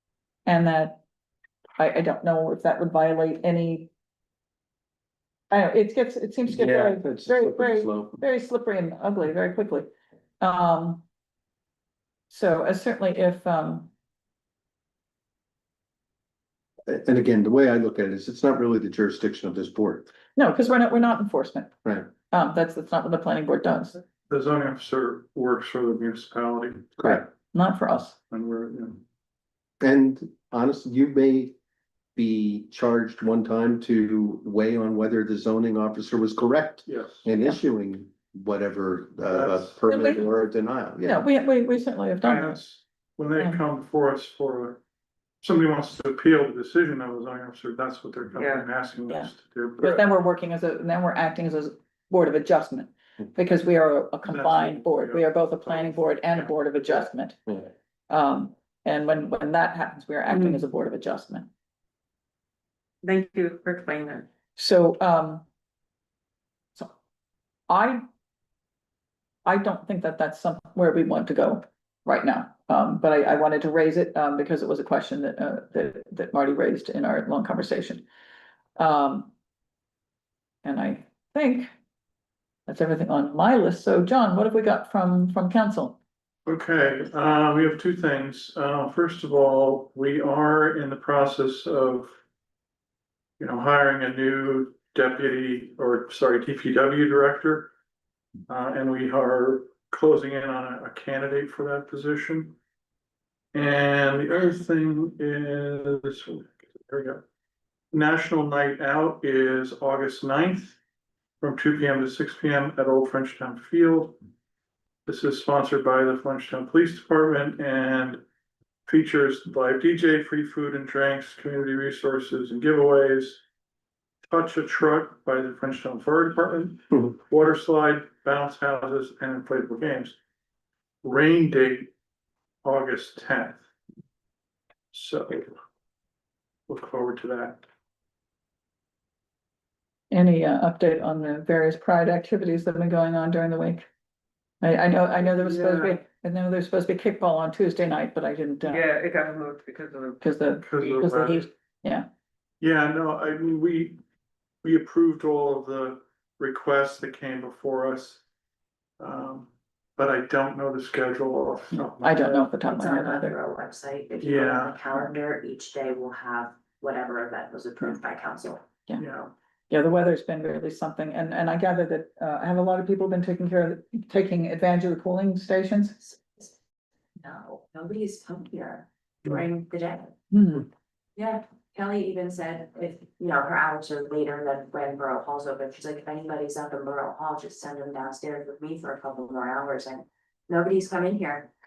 And that, I, I don't know if that would violate any. I don't, it gets, it seems to get Yeah, very, it's a very, slippery very, slope. very slippery and ugly very quickly. Um. So, uh, certainly if, um, A- And again, the way I look at it is it's not really the jurisdiction of this board. no, because we're not, we're not enforcement. Right. Um, that's, that's not what the planning board does, The zoning officer works for the municipality Correct. not for us. and we're, you know. And honestly, you may be charged one time to weigh on whether the zoning officer was correct Yes. in issuing whatever uh That's- permit or denial, Yeah, yeah. we, we, we certainly have done that. That's- When they Yeah. come for us for, somebody wants to appeal the decision of the zoning officer, that's what they're coming Yeah. and asking us to do. Because then we're working as a, then we're acting as a board of adjustment, Hmm. because we are a combined board, we are both a planning board and a board of adjustment. Yeah. Um, and when, when that happens, we are acting as a board of adjustment, Thank you for explaining that. so, um. So, I. I don't think that that's some, where we want to go right now, um, but I, I wanted to raise it, um, because it was a question that, uh, that, that Marty raised in our long conversation. Um. And I think. That's everything on my list, so John, what have we got from, from council? Okay, uh, we have two things. Uh, first of all, we are in the process of. You know, hiring a new deputy or sorry, DPW director. Uh, and we are closing in on a- a candidate for that position. And the other thing is, there we go. National Night Out is August 9th from two P M to six P M at Old Frenchtown Field. This is sponsored by the Flintstone Police Department and features live DJ, free food and drinks, community resources and giveaways. Touch a Truck by the Flintstone Fire Department, Mhm. water slide, bounce houses and inflatable games. Rain date, August tenth. So look forward to that. Any uh, update on the various pride activities that have been going on during the week? I, I know, I know there was supposed to be, I know there's supposed to be kickball on Tuesday night, but I didn't, uh, Yeah, it got moved because of the. because the, Because of the because the weather. heat, yeah. Yeah, no, I mean, we, we approved all of the requests that came before us. Um, but I don't know the schedule off. the top of my I don't know head. if the top of It's my on head the either. Borough website, if you go Yeah. on the calendar, each day will have whatever event was approved by council. Yeah, Yeah, the weather's been really something, and, and I gather that, uh, have a lot of people been taking care of, taking advantage of the cooling stations? No, nobody's come here during the day. Hmm, Yeah, Kelly even said if, you know, her hours are later than when Borough Hall's open, she's like, if anybody's up in Borough Hall, just send them downstairs with me for a couple more hours and. Nobody's come in here.